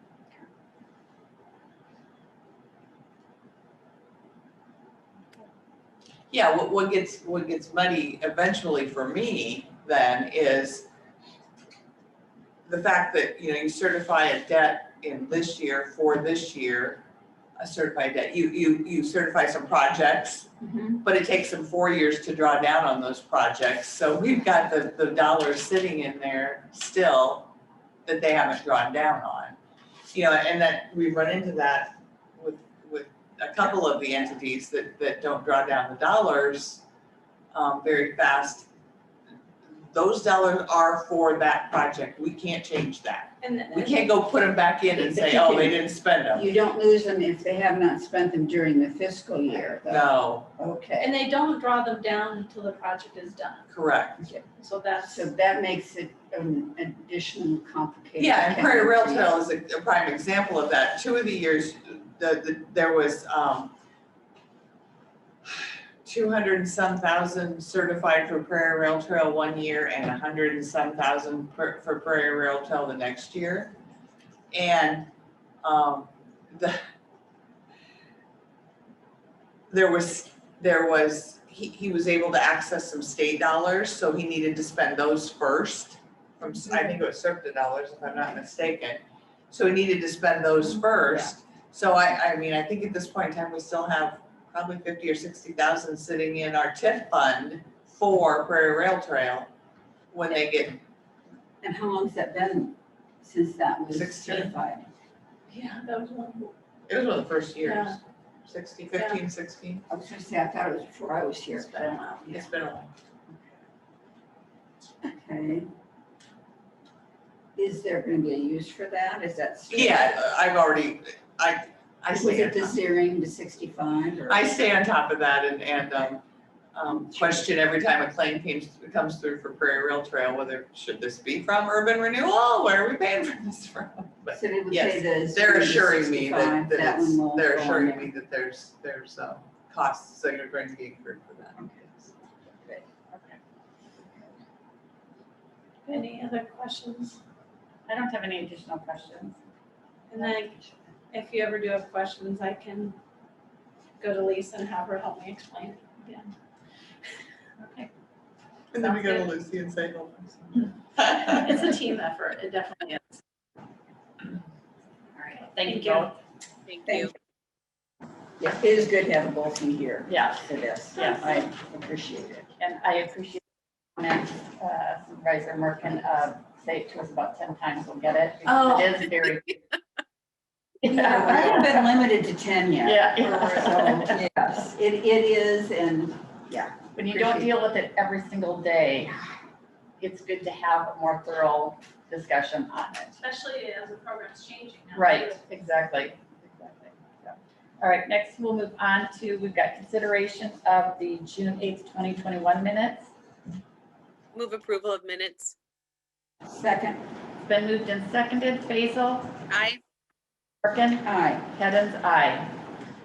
Yeah, what, what gets, what gets muddy eventually for me then is the fact that, you know, you certify a debt in this year for this year, a certified debt, you, you, you certify some projects but it takes them four years to draw down on those projects, so we've got the, the dollars sitting in there still that they haven't drawn down on. You know, and that we run into that with, with a couple of the entities that, that don't draw down the dollars, um, very fast. Those dollars are for that project, we can't change that. And We then, can't go put them back in and say, oh, they didn't spend them, You don't lose them if they have not spent them during the fiscal year, though. no, Okay, and they don't draw them down until the project is done, correct. so that's, so that makes it an additional complicated. Yeah, and Prairie Rail calendar. Trail is a a prime example of that. Two of the years, the, the, there was, um, two hundred and some thousand certified for Prairie Rail Trail one year and a hundred and some thousand for, for Prairie Rail Trail the next year. And, um, the, there was, there was, he, he was able to access some state dollars, so he needed to spend those first from, s- I think it was CERTA dollars, if I'm not mistaken. So he needed to spend those first. So I, I mean, I think at this point in time, we still have probably fifty or sixty thousand sitting in our TIF fund for Prairie Rail Trail when they get, And how long's that been since that was Sixteen. certified? yeah, that was one. it was one of the first years, Yeah. sixty, fifteen, sixteen. I was gonna say, I thought it was before I was here, It's but been I a don't know. It's been a while. Okay. Is there gonna be a use for that? Is that? still- Yeah, I've already, I, I Was stay on it the top. zeroing to sixty-five or? I stay on top of that and, and, um, um, question every time a claim comes, comes through for Prairie Rail Trail, whether should this be from urban renewal? Where are we paying for this from? But So they would yes, say the. They're assuring zeroing to me that, 65, that one it's, won't they're go on assuring there. me that there's, there's, um, costs that are going to be incurred for that. Any other questions? I don't have any additional questions. And then if you ever do have questions, I can go to Lisa and have her help me explain it again. Okay. And then we go to Lucy and say, oh. It's a team effort, it definitely is. All right. Thank Thank you. you. Thank you. Yeah, it is good to have both of you here Yeah, for this. Yeah. I appreciate it. and I appreciate the comment, uh, Supervisor Merkin, uh, say it to us about ten times, we'll get it. Oh. It is very. Yeah, I haven't been limited to ten yet. Yeah. So, yes, it, it is, and When you don't deal with it every single day, it's good to have a more thorough discussion on it. Especially as the program's changing now. Right, exactly, exactly. so. All right, next we'll move on to, we've got consideration of the June eighth, twenty twenty-one minutes. Move approval of minutes. second, It's been moved and seconded. Basil, Aye. Merkin, aye, Heddens, aye.